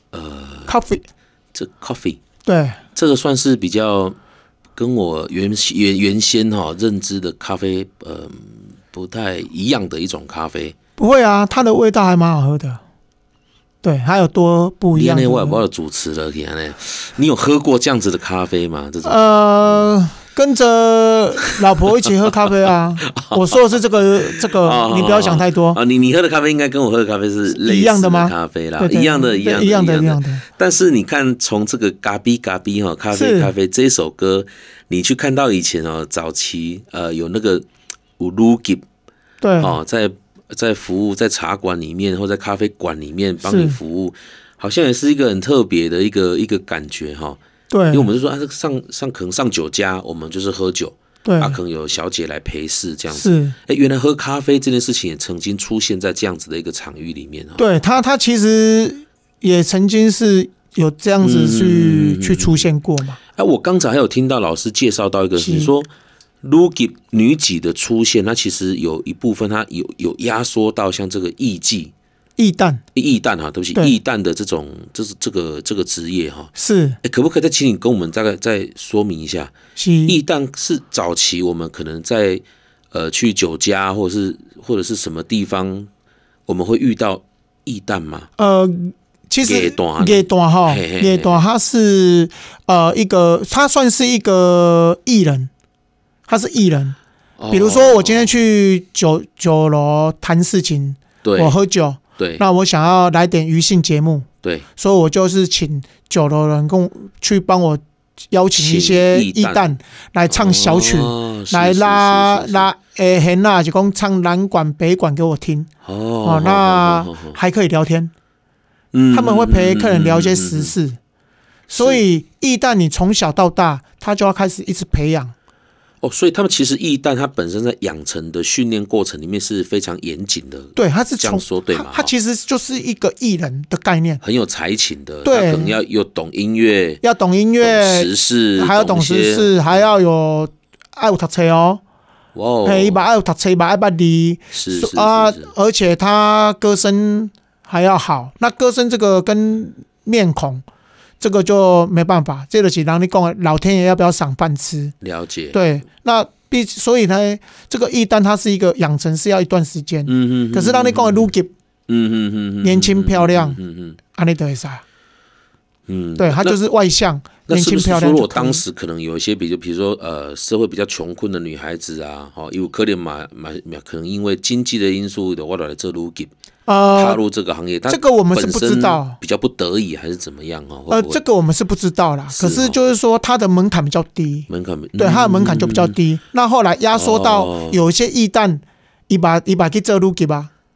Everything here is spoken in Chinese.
呃，咖啡，这 coffee，对，这个算是比较跟我原原原先哈、认知的咖啡，呃，不太一样的一种咖啡。不会啊，它的味道还蛮好喝的。对，还有多不一你样那的我也不知道主持了，你呢？你有喝过这样子的咖啡吗？这种呃，跟着老婆一起喝咖 啡啊。我说的是这个这哦个，你不要想太多，啊，你你喝的咖啡应该跟我喝的咖啡是类似一样的吗咖啡啦，对对一样的，对一样的，一样的一一样样的的。但是你看，从这个嘎比嘎比哈，咖啡是咖啡这首歌，你去看到以前哦，早期呃有那个乌鲁吉对，哦，在在服务在茶馆里面或在咖啡馆里面帮你是服务，好像也是一个很特别的一个一个感觉哈。对因为，我们就说啊，这个上上可能上酒家，我们就是喝酒，对啊，，可能有小姐来陪侍这样子。是，哎，原来喝咖啡这件事情也曾经出现在这样子的一个场域里面哦。对他，他其实也曾经是有这样子去、嗯去出现过嘛。哎，我刚才还有听到老师介绍到一个，是你说 Lugi 女几的出现，那其实有一部分它有有压缩到像这个艺妓、异蛋艺旦啊哈，对不起，对艺旦的这种，这是这个这个职业哈。是哎，可不可以再请你跟我们大概再说明一下，西艺旦是早期我们可能在呃去酒家或者是或者是什么地方，我们会遇到艺旦吗？呃，其夜实段夜段哈，嘿嘿嘿夜段他是呃一个，他算是一个艺人，他是艺人。哦比如说，我今天去酒酒楼谈事哦情，对我喝酒，对那我想要来点娱性节目，对，所以我就是请酒楼人跟我去帮我邀请一些请艺艺旦旦来唱小曲。哦来是拉是是是拉诶，嘿那就讲唱南管北管给我听哦哦哦，那哦哦哦还可以聊天，嗯他们会陪客人聊一些嗯嗯嗯时嗯事，所以一旦你从小到大，他就要开始一直培养，哦，所以他们其实艺旦他本身在养成的训练过程里面是非常严谨的，对，他是这样从说对他吗？他实其实就是一个艺人的概念，很有才情的，对他可能要有懂音乐、要懂音懂乐，时事，还要懂一些时，事，还要有爱有读册哦，哇哦，嘿，一把爱有读册，一把爱捌字。是说是啊是是，而且他歌声还要好。那歌声这个跟面孔，这个就没办法，这个是让你讲老天爷要不要赏饭吃？了解，，对，那必所以呢，这个一旦它是一个养成是要一段时间。嗯嗯，可是让你讲的 l o o k 嗯嗯嗯嗯，年轻漂亮，嗯嗯安尼等啥？嗯，对，他那就是外向，那年是轻不是漂说亮就可以。我当时可能有一些比较，比如说呃，社会比较穷困的女孩子啊，哦，有可能买买买，可能因为经济的因素的，我来这路给踏呃入这个行业，她这个我们是本不身知道比较不得已还是怎么样哦？呃，会不会这个我们是不知道啦。是可哦是就是说，它的门槛比较低。门槛对，它的门槛就比较。嗯低。那后来压缩哦到有一些驿站，一把一把去做 l u k 吧，